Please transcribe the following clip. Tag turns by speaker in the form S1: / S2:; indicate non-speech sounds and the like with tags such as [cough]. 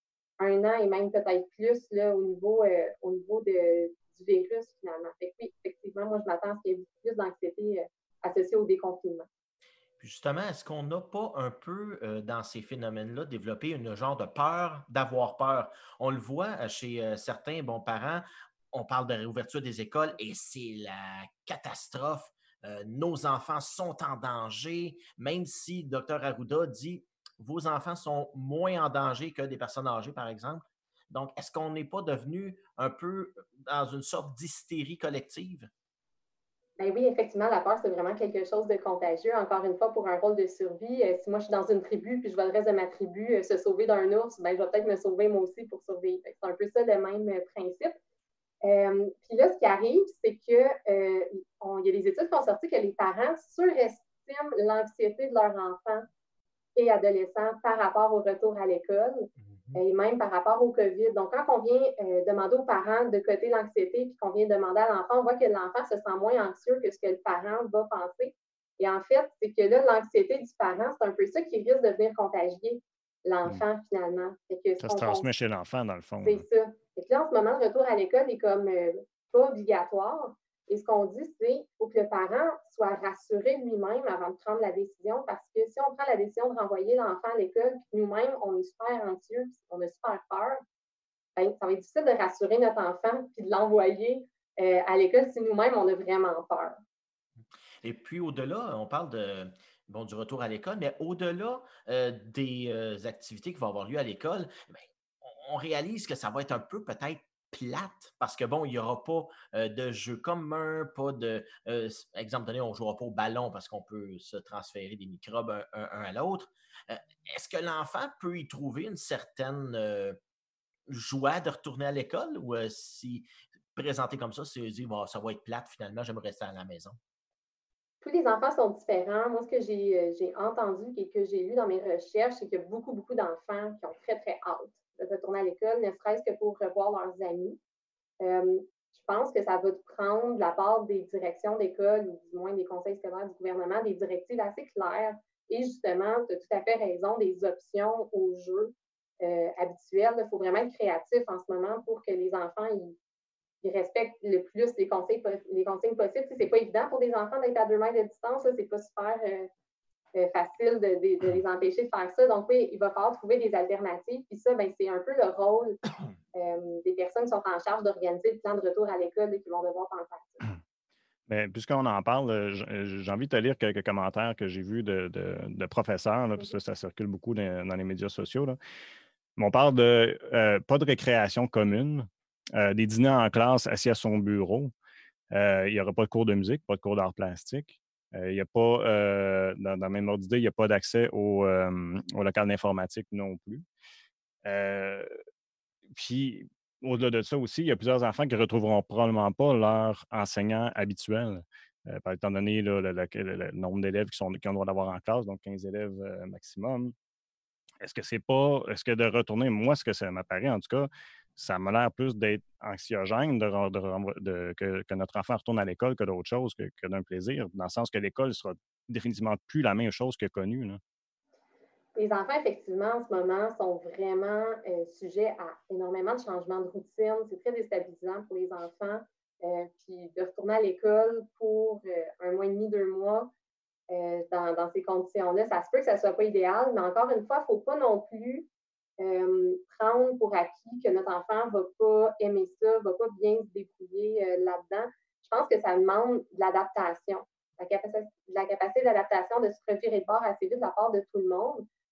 S1: un an et même peut-être plus au niveau, au niveau de, du virus, finalement. Fait oui, effectivement, moi, je m'attends à ce qu'il y ait plus d'anxiété associée au déconfinement
S2: justement, est-ce qu'on n'a pas un peu euh, dans ces phénomènes-là développé une genre de peur d'avoir peur? On le voit euh, chez euh, certains bons parents, on parle de réouverture des écoles et c'est la catastrophe. nos enfants sont en danger, même si Dr. Arruda dit vos enfants sont moins en danger que des personnes âgées, par exemple. Donc, est-ce qu'on n'est pas devenu un peu dans une sorte d'hystérie collective?
S1: Ben oui, effectivement, la peur, c'est vraiment quelque chose de contagieux. Encore une fois, pour un rôle de survie, euh, si moi je suis dans une tribu puis je vois le reste de ma tribu euh, se sauver d'un ours, ben, je vais peut-être me sauver moi aussi pour survivre. C'est un peu ça le même euh, principe. puis là, ce qui arrive, c'est qu'il y a des études qui ont sorti que les parents surestiment l'anxiété de leurs enfants et adolescents par rapport au retour à l'école. Et même par rapport au COVID. Donc, quand on vient euh, demander aux parents de côté l'anxiété, puis qu'on vient demander à l'enfant, on voit que l'enfant se sent moins anxieux que ce que le parent va penser. Et en fait, c'est que là, l'anxiété du parent, c'est un peu ça qui risque de venir contagier l'enfant hmm. finalement.
S3: ça se transmet chez l'enfant, dans le fond.
S1: C'est ça. Et là, en ce moment, le retour à l'école est comme euh, pas obligatoire. Et ce qu'on dit, c'est qu'il faut que le parent soit rassuré lui-même avant de prendre la décision, parce que si on prend la décision de renvoyer l'enfant à l'école, nous-mêmes, on est super anxieux, on a super peur, bien, ça va être difficile de rassurer notre enfant puis de l'envoyer euh, à l'école si nous-mêmes, on a vraiment peur.
S2: Et puis, au-delà, on parle de, bon, du retour à l'école, mais au-delà euh, des euh, activités qui vont avoir lieu à l'école, on réalise que ça va être un peu peut-être plate parce que bon, il n'y aura pas de jeu commun, pas de. exemple donné, on ne jouera pas au ballon parce qu'on peut se transférer des microbes un, à l'autre. Est-ce que l'enfant peut y trouver une certaine joie de retourner à l'école ou si présenté comme ça, c'est dire bon, ça va être plate finalement, j'aimerais rester à la maison?
S1: Tous les enfants sont différents. Moi, ce que j'ai entendu et que j'ai lu dans mes recherches, c'est qu'il y a beaucoup, beaucoup d'enfants qui ont très, très hâte retourner à l'école, ne serait-ce que pour revoir leurs amis. Euh, je pense que ça va prendre de la part des directions d'école ou du moins des conseils scolaires du gouvernement des directives assez claires. Et justement, tu as tout à fait raison, des options au jeu euh, habituels. Il faut vraiment être créatif en ce moment pour que les enfants ils, respectent le plus les conseils, les consignes possibles. Ce n'est pas évident pour des enfants d'être à deux mètres de distance. Ce n'est pas super euh, euh, facile de, les empêcher de faire ça. Donc, oui, il va falloir trouver des alternatives. Puis ça, ben, c'est un peu le rôle [coughs] euh, des personnes qui sont en charge d'organiser le plan de retour à l'école et qui vont devoir penser à ça.
S3: Bien, puisqu'on en parle, euh, j'ai envie de te lire quelques commentaires que j'ai vus de, professeurs, là, parce que ça circule beaucoup dans, les médias sociaux. on parle de pas de récréation commune, des dîners en classe assis à son bureau. il n'y aura pas de cours de musique, pas de cours d'art plastique. Euh, il n'y a pas, euh, dans, dans, même ordre d'idée, il n'y a pas d'accès au, au, local d'informatique non plus. Euh, puis, au-delà de ça aussi, il y a plusieurs enfants qui ne retrouveront probablement pas leur enseignant habituel. étant donné le, nombre d'élèves qui, sont, qui ont le droit d'avoir en classe, donc 15 élèves maximum. Est-ce que c'est pas, est-ce que de retourner, moi, ce que ça m'apparaît en tout cas, ça m'a l'air plus d'être anxiogène de, que, notre enfant retourne à l'école que d'autre chose, que, d'un plaisir, dans le sens que l'école sera définitivement plus la même chose que connue.
S1: Les enfants, effectivement, en ce moment, sont vraiment euh, sujets à énormément de changements de routine. C'est très déstabilisant pour les enfants. Euh, puis de retourner à l'école pour euh, un mois et demi, deux mois, dans, dans, ces conditions-là, ça se peut que ça ne soit pas idéal, mais encore une fois, il ne faut pas non plus euh, prendre pour acquis que notre enfant ne va pas aimer ça, ne va pas bien se débrouiller euh, là-dedans. Je pense que ça demande de l'adaptation, la, capacité, d'adaptation, de se revirer de bord assez vite de la part de tout le monde.